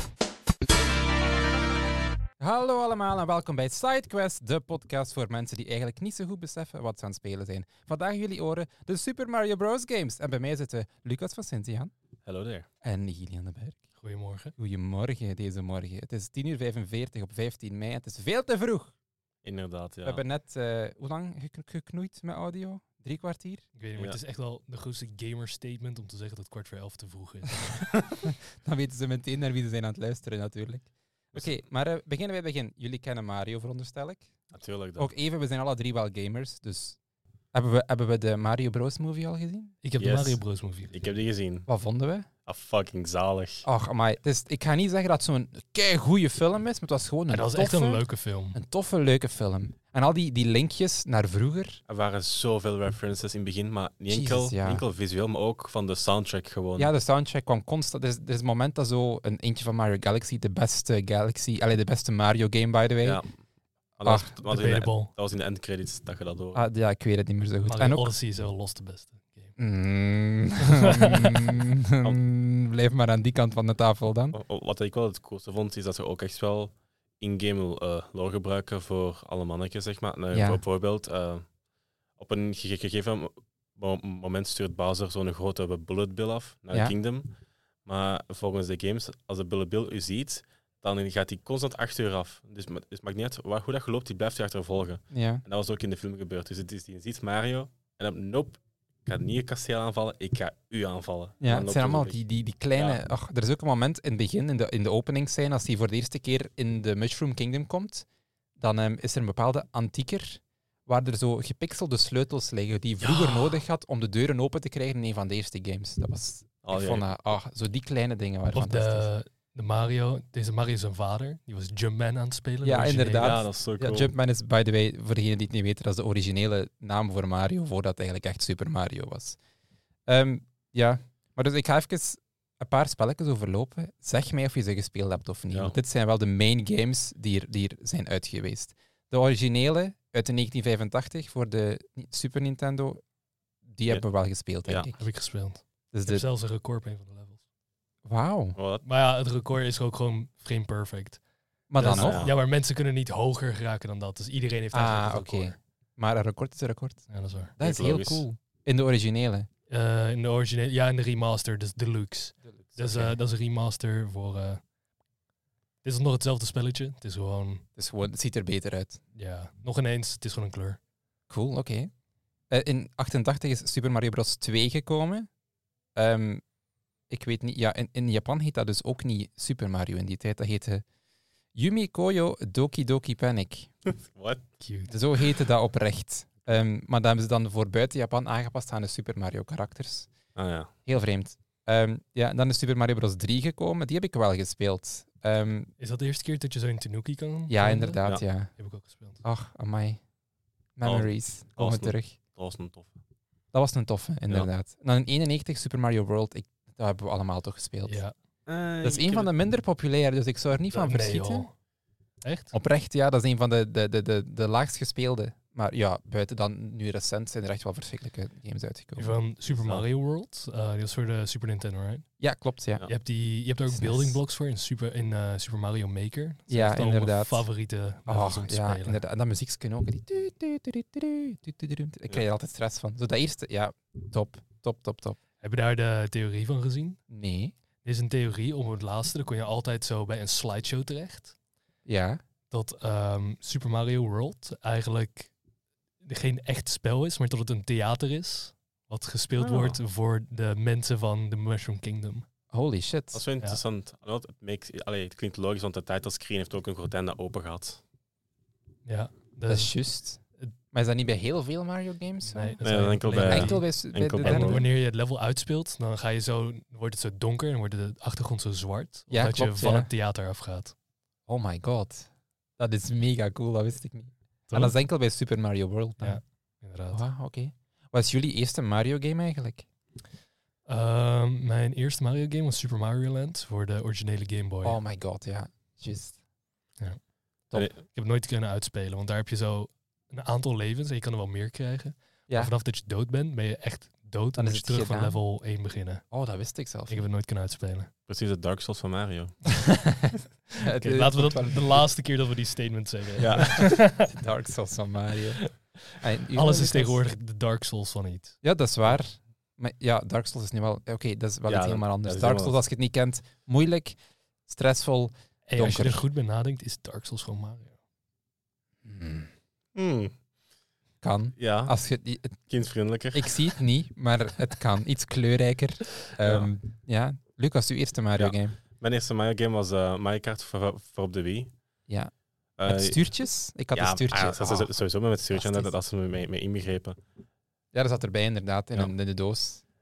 Hallo allemaal en welkom bij SideQuest, de podcast voor mensen die eigenlijk niet zo goed beseffen wat ze aan het spelen zijn. Vandaag in jullie oren de Super Mario Bros. games. En bij mij zitten Lucas van Sintian Hello there. en Gillian de Berg. Goedemorgen. Goedemorgen deze morgen. Het is 10.45 uur 45 op 15 mei. Het is veel te vroeg. Inderdaad, ja. We hebben net, eh, hoe lang gek- geknoeid met audio? Drie kwartier? Ik weet niet, maar Ja. het is echt wel de grootste gamer statement om te zeggen dat kwart voor elf te vroeg is. Dan weten ze meteen naar wie ze zijn aan het luisteren natuurlijk. Dus Oké, maar eh, beginnen bij het begin. Jullie kennen Mario, veronderstel ik. Natuurlijk dan. Ook even, we zijn alle drie wel gamers, dus... Hebben we, hebben we de Mario Bros. movie al gezien? Ik heb de Yes. Mario Bros movie. Ik heb die gezien. Wat vonden we? Ah, fucking zalig. Ach, maar ik ga niet zeggen dat het zo'n goede film is, maar het was gewoon een En dat was echt toffe, een leuke film. een toffe, leuke film. En al die, die linkjes naar vroeger. Er waren zoveel references in het begin, maar niet Jezus, enkel, ja. niet enkel visueel, maar ook van de soundtrack gewoon. Ja, de soundtrack kwam constant. Er is, er is een moment dat zo een eentje van Mario Galaxy, de beste Galaxy, allee, de beste Mario game, by the way. Ja. Maar dat, Ach, was, dat was in de, dat Debatable. was in de endcredits dat je dat hoorde. Ah, ja, ik weet het niet meer zo goed. Mario en ook. Odyssey is wel los de beste. game. Mm, Blijf maar aan die kant van de tafel dan. O- o- Oh, Wat ik wel het coolste vond, is dat ze ook echt wel in-game eh, lore gebruiken voor alle mannetjes, zeg maar. Nou, Ja. Bijvoorbeeld, eh, op een ge- gegeven mo- moment stuurt Bowser zo'n grote bullet bill af naar Ja. Kingdom. Maar volgens de games, als de bullet bill u ziet, dan gaat hij constant achter u af. Dus ma- het maakt niet uit waar, hoe dat je loopt, die blijft je achtervolgen. Ja. En dat was ook in de film gebeurd. Dus het is, je ziet Mario en dan, nope, ik ga niet je kasteel aanvallen, ik ga u aanvallen. En Ja, dan het loopt zijn hij zo allemaal weg. die, die, die kleine... Ja. Ach, er is ook een moment in het begin, in de, in de openingsscène, als hij voor de eerste keer in de Mushroom Kingdom komt, dan ehm, is er een bepaalde antieker waar er zo gepixelde sleutels liggen die je vroeger Ja. nodig had om de deuren open te krijgen in een van de eerste games. Dat was... Al ik je- vond dat... Ach, zo die kleine dingen waren Of fantastisch. de, de Mario, deze Mario zijn vader, die was Jumpman aan het spelen. Ja, de originele. inderdaad. Ja, dat is zo Ja, cool. Jumpman is, by the way, voor degenen die het niet weten, dat is de originele naam voor Mario, voordat het eigenlijk echt Super Mario was. Ehm, ja, maar dus ik ga even een paar spelletjes overlopen. Zeg mij of je ze gespeeld hebt of niet. Ja. Want dit zijn wel de main games die er, die er zijn uit geweest. De originele uit de 1985 voor de Ni- Super Nintendo, die Ja. hebben we wel gespeeld, denk Ja. ik. Heb ik gespeeld. Dus Ik heb de... zelfs een record op een van de levels. Wauw. Oh, dat- Maar ja, het record is ook gewoon frame perfect. Maar dan Dus, nog. ja. Ja, maar mensen kunnen niet hoger geraken dan dat. Dus iedereen heeft eigenlijk Ah, een oké. record. Maar een record is een record. Ja, dat is waar. Dat is Klinkt heel logisch. cool. In de originele. Eh, in de originele, ja, in de remaster, dus deluxe. Dus eh, Oké. dat is een remaster voor... eh, het is nog hetzelfde spelletje. Het is gewoon, Dus gewoon, het ziet er beter uit. ja, nog ineens, het is gewoon een kleur. Cool, oké. Eh, in 88 is Super Mario Bros. 2 gekomen. Ehm, ik weet niet, ja, in, in Japan heet dat dus ook niet Super Mario in die tijd. Dat heette Yumi Koyo Doki Doki Panic. What? Cute. Zo heette dat oprecht. Ehm, maar dat hebben ze dan voor buiten Japan aangepast aan de Super Mario karakters. Ah ja. Heel vreemd. Ehm, ja, en dan is Super Mario Bros. 3 gekomen. Die heb ik wel gespeeld. Ehm, Is dat de eerste keer dat je zo in Tanuki kan? ja, veranderen? inderdaad, ja. Heb ik ook gespeeld. Ach, amai. Memories. Komen awesome. terug. Dat was een toffe. Dat was een toffe, inderdaad. En Dan in 91 Super Mario World, ik, dat hebben we allemaal toch gespeeld. Ja. Eh, Eh, Dat is een van de minder populaire, dus ik zou er niet van Nee, verschieten. joh. Echt? Oprecht, ja, dat is een van de, de, de, de, de laagst gespeelde. Maar ja, buiten dan nu recent zijn er echt wel verschrikkelijke games Die uitgekomen. van Super Zo. Mario World. eh, die was voor de Super Nintendo, right? Ja, klopt, ja. Ja. Je hebt, die, je hebt er ook SNES. building blocks voor in Super, in, eh, Super Mario Maker. Dat zijn Ja, echt wel mijn inderdaad. favoriete Oh, levels om te ja, spelen. inderdaad. En dat muziekje ook. Die tu- tu- tu- tu- tu- tu- tu- tu- Ik krijg er altijd stress van. Zo dat eerste, ja, top, top, top, top. Heb je daar de theorie van gezien? Nee, Dit is een theorie om het laatste. Dan kon je altijd zo bij een slideshow terecht. ja. Dat ehm, Super Mario World eigenlijk geen echt spel is, maar dat het een theater is. Wat gespeeld Oh. wordt voor de mensen van de Mushroom Kingdom. Holy Dat is shit. wel interessant. Alhoewel, Het, makes, allee, het klinkt logisch, want de title screen heeft ook een gordijn dat open gaat. Ja, Dat is dus juist. Maar is dat niet bij heel veel Mario games? zo? nee, dat is Nee, eigenlijk enkel alleen bij- die- Enkel bij, su- bij enkel de bij En derde. Mario. wanneer je het level uitspeelt, dan ga je zo, wordt het zo donker en wordt de achtergrond zo zwart. Ja, omdat je klopt, van ja. het theater afgaat. Oh my god. Dat is mega cool, dat wist ik niet. Toch? En dat is enkel bij Super Mario World. dan. Ja. Inderdaad. Wauw, oké. Wat is jullie eerste Mario game eigenlijk? Ehm, mijn eerste Mario game was Super Mario Land voor de originele Game Boy. Oh my god, ja. Juist. Ja. Top. Allee, Ik heb het nooit kunnen uitspelen, want daar heb je zo een aantal levens en je kan er wel meer krijgen. Maar Ja. vanaf dat je dood bent, ben je echt dood. Dan en is moet je het terug van gedaan. level 1 beginnen. Oh, dat wist ik zelf. Ik heb het nooit kunnen uitspelen. Precies het Dark Souls van Mario. Oké, laten we dat de laatste keer dat we die statement zeggen. Ja. Dark Souls van Mario. En u- Alles is tegenwoordig de Dark Souls van iets. Ja, dat is waar. Maar ja, Dark Souls is nu wel... Oké, dat is wel Ja, iets dat- helemaal anders. dat is Dark Souls, helemaal- als je het niet kent, moeilijk, stressvol. En als je er Donker. goed bij nadenkt, is Dark Souls gewoon Mario. Hmm, Kan. Ja, Als je het niet- kindvriendelijker. Ah. Ik zie het niet, maar het kan. Iets kleurrijker. Ehm, ja. Lucas, uw eerste Mario game. Mijn eerste Mario game was eh, Mario Kart voor, voor op de Wii. Ja. Eh, Met stuurtjes? Ik had ja, de stuurtjes. ah, dat is Ah. sowieso met stuurtjes, dat, Fantastisch. dat ze me mee, mee inbegrepen. Ja, dat zat erbij inderdaad, in, Ja. een- in de doos.